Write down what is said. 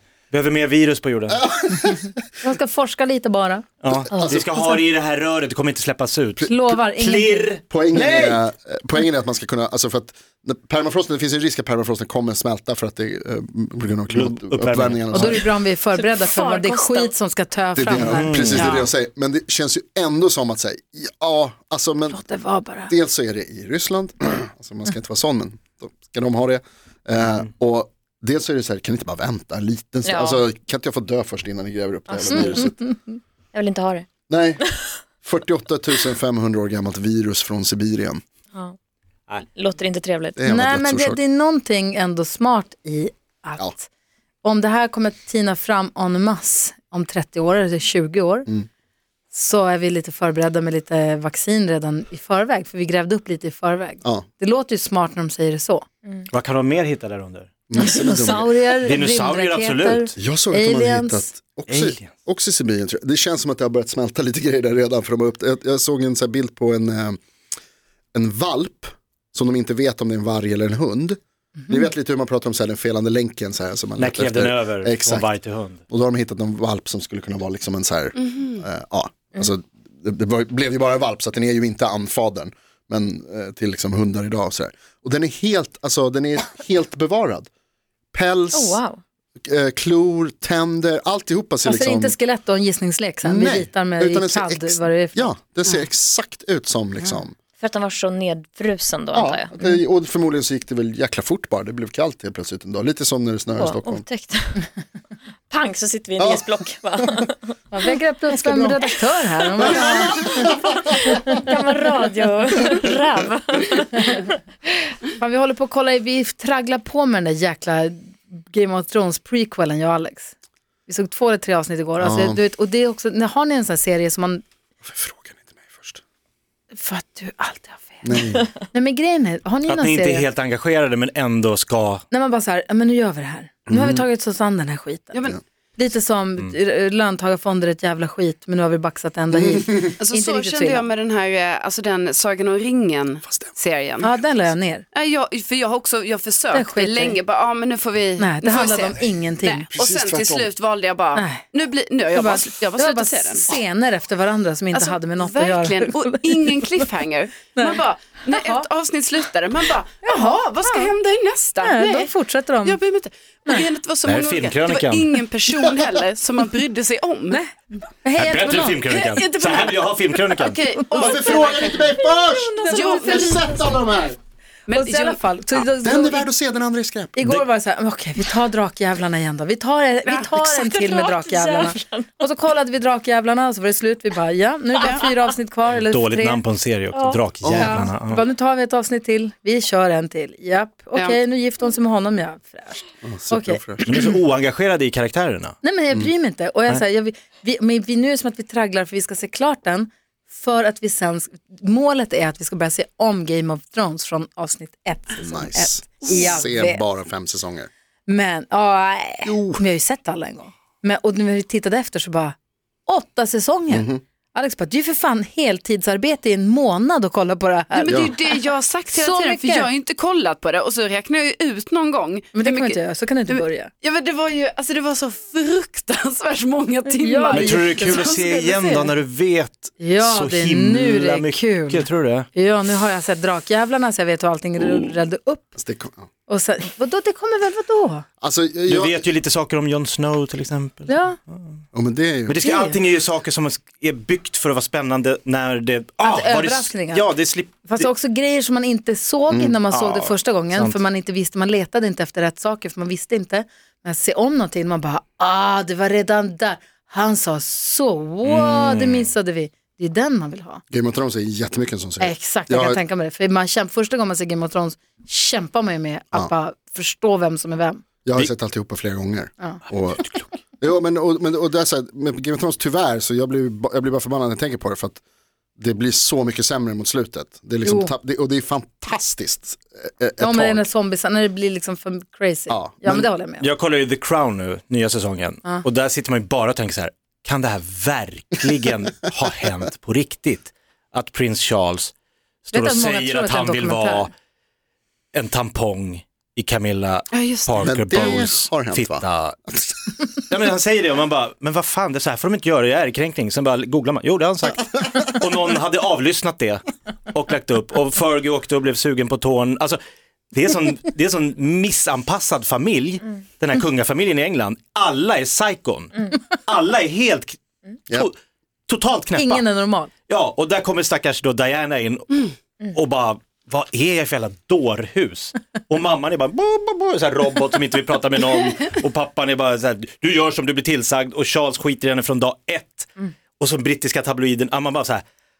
Behöver mer virus på jorden. Man ska forska lite bara. Ja. Alltså, Vi ska ha det i det här röret, det kommer inte släppas ut. Lovar ingenting. Klirr! Poängen Nej! är, eh, poängen är att man ska kunna, alltså för att när permafrosten, det finns en risk att permafrosten kommer smälta för att det eh, på grund av Uppvärmningen. klimatuppvärmningen. Och då är det bra om vi är förberedda Så för vad det är farkosten. skit som ska tö Det är fram det, här. Precis, det är det Ja. jag säger. Men det känns ju ändå som att säga, ja, alltså men Det var bara. dels så är det i Ryssland, alltså man ska inte vara sån, men då ska de ha det. Eh, Mm. och dels så är det så här, kan ni inte bara vänta en liten stund? Ja. Alltså, kan inte jag få dö först innan ni gräver upp det här jävla viruset? Jag vill inte ha det. Nej, 48 500 år gammalt virus från Sibirien. Låter inte trevligt. Det är en jävla Nej men det, dödsorsak. det är någonting ändå smart i att Ja. om det här kommer tina fram en masse om 30 år eller 20 år Mm. så är vi lite förberedda med lite vaccin redan i förväg för vi grävde upp lite i förväg. Ja, Det låter ju smart när de säger det så. Vad kan de mer hitta där under? massor med dumma Dinosaurier, Dinosaurier, rymdraketer. absolut. Jag såg att de hade Aliens. hittat, också, Aliens. också i Sibirien, tror jag. det känns som att det har börjat smälta lite grejer där redan. För de har upp, jag, jag såg en så här bild på en, eh, en valp som de inte vet om det är en varg eller en hund. Mhm. Ni vet lite hur man pratar om så här, den felande länken. Så här, som man När letar klev den efter. över Exakt. från varg till hund? Och då har de hittat en valp som skulle kunna vara liksom en så här, Mhm. eh, ja, Mm. alltså, det, det var, blev ju bara en valp så att den är ju inte anfadern. Men eh, till liksom hundar idag och så här. Och den är helt, alltså den är helt bevarad. Päls, Oh, wow. eh, klor, tänder, alltihopa ser Alltså det är liksom... inte skelett och en gissningslek sen, vi ritar med i ser CAD ex- vad det är för Ja, det ser exakt ut som liksom... För att den var så nedfrusen då antar Ja, jag. Mm. det, och förmodligen så gick det väl jäkla fort bara, det blev kallt helt plötsligt en dag. Lite som när det snöade i Åh, Stockholm. otäckt. Pang så sitter vi i Ja. en isblock. Ja. Ja, vi har grävt upp en redaktör här. Om Gammal radioräv. Fan, vi håller på att kolla, vi tragglar på med den där jäkla Game of Thrones prequelen, jag och Alex. Vi såg två eller tre avsnitt igår. Alltså, Ja. du vet, och det är också, när- har ni en sån här serie som man, Varför frågar ni inte mig först? för att du alltid har fel. Nej, Nej men grejen är, har ni Att någon ni inte serie är helt engagerade men ändå ska... när man bara så här, "Ja, men nu gör vi det här. Nu har vi tagit oss an den här skiten. Ja, men, Lite som mm. löntagarfonder är ett jävla skit, men nu har vi baxat ända hit. alltså, Inte så riktigt kände så jag illa. med den här eh, alltså, den Sagan om ringen-serien. Ja, den la jag ner. Nej, Jag, för jag har också, jag Den försökte skiter jag i. länge, bara, ah, men nu får vi, Nej, nu det får vi handlade se." om ingenting. Nej. Och Precis sen till tvärtom. slut valde jag bara, Nej. nu blir, nu, har jag, Det bara, var- jag bara det var bara slutat se den. Alltså, scener efter varandra som inte hade med något verkligen, att göra. och ingen cliffhanger. Man bara, när ett avsnitt slutade, man bara, jaha, vad ska hända i nästa? Nej, de fortsätter de. Jag bryr mig inte. Och grejen är att det var så Nej, många olika. Det var filmkrönikan. ingen person heller som man brydde sig om. Hej, jag tror Äh, Bättre någon- filmkrönikan. Inte på Så här någon. vill jag ha filmkrönikan. Okej, och- varför frågar ni inte mig först? Jo, Jag har men- sett alla de här. men- Och så i alla fall, så, så, Den är så, värd att se, den andra är skräp. igår var det så här, men okej vi tar drakjävlarna igen då. Vi tar, vi tar en till med drakjävlarna. Och så kollade vi drakjävlarna och så var det slut. Vi bara, ja nu är det bara fyra avsnitt kvar. Eller Dåligt tre. namn på en serie också, Ja. Drakjävlarna. Bara, nu tar vi ett avsnitt till, vi kör en till. Japp, okej Ja. nu gifter hon sig med honom, ja. Fräscht. Superfräsch. De är så oengagerade i karaktärerna. Nej men jag bryr mig inte. Och jag, så här, jag, vi, vi, men vi, nu är det som att vi tragglar för vi ska se klart den. För att vi sen, målet är att vi ska börja se om Game of Thrones från avsnitt ett. säsong Nice. ett. Jag Se vet. bara fem säsonger. Men, ja, nej. men jag har ju sett alla en gång. Men, och när vi tittade efter så bara, åtta säsonger. Alex bara, det är ju för fan heltidsarbete i en månad att kolla på det här. Ja, men det är ju det jag har sagt hela Så tiden, mycket. för jag har ju inte kollat på det och så räknar jag ju ut någon gång. Men det kan hur man inte mycket- göra, så kan du inte Men- börja. Ja men det var ju, alltså det var så fruktansvärt många Ja, timmar. Men tror du det är kul att Som se skulle igen se. då när du vet Ja, så det är himla nu det är mycket? kul. Tror du det? Ja, nu har jag sett Drakjävlarna så jag vet hur allting rullade upp. Alltså, det kom- ja. Och sen, vadå, det kommer väl vadå? Alltså, Du jag, vet ju lite saker om Jon Snow till exempel. Ja, ja, men det är ju... Men det ska, allting är ju saker som är byggt för att vara spännande när det... Ah, Att var det- överraskningar. Ja, det slip... fast också grejer som man inte såg när man såg det första gången. sant. För man inte visste, man letade inte efter rätt saker för man visste inte. Men att se om någonting, man bara, ah, det var redan där. Han sa så, wow, det missade vi. Det är den man vill ha. Game of Thrones är jättemycket en sån serie. Exakt, jag kan Ja, tänka mig det. För man kämp- första gången man ser Game of Thrones kämpar man ju med att bara förstå vem som är vem. Jag har sett alltihopa flera gånger. Och, jo, men, och, men, och det är så här, med Game of Thrones tyvär, så jag blir, ba- jag blir bara förbannad när jag tänker på det. För att det blir så mycket sämre mot slutet. Det är liksom Jo. tapp, det, och det är fantastiskt eh, ett Ja, men det är när tag. zombies, när det blir liksom för crazy. Ja, Ja, men, men- det håller jag med om. Jag kollar ju The Crown nu, nya säsongen. Och där sitter man ju bara och tänker så här, kan det här verkligen ha hänt på riktigt? Att prins Charles står Vet och att många säger tror att att det är en han vill dokumentär. vara en tampong i Camilla Ja, just det. Parker Men det Bowles har hänt, fitta. va? ja, men han säger det och man bara, men vad fan, det är så här får de inte göra, det är ärekränkning. Sen bara googlar man, jo det har han sagt. och någon hade avlyssnat det och lagt upp och Fergie åkte och blev sugen på tån. Alltså, det är sån, det är sån missanpassad familj, Mm. den här kungafamiljen i England. Alla är psykon. Alla är helt, k- Mm. Ja. to, totalt knäppa. Ingen är normal. Ja, och där kommer stackars då Diana in och bara, vad är jag för jävla dårhus? Och mamman är bara, bo, bo, bo, så här robot som inte vill prata med någon. Och pappan är bara så här, du gör som du blir tillsagd och Charles skiter i henne från dag ett. Och så brittiska tabloiden, ah, man bara så här,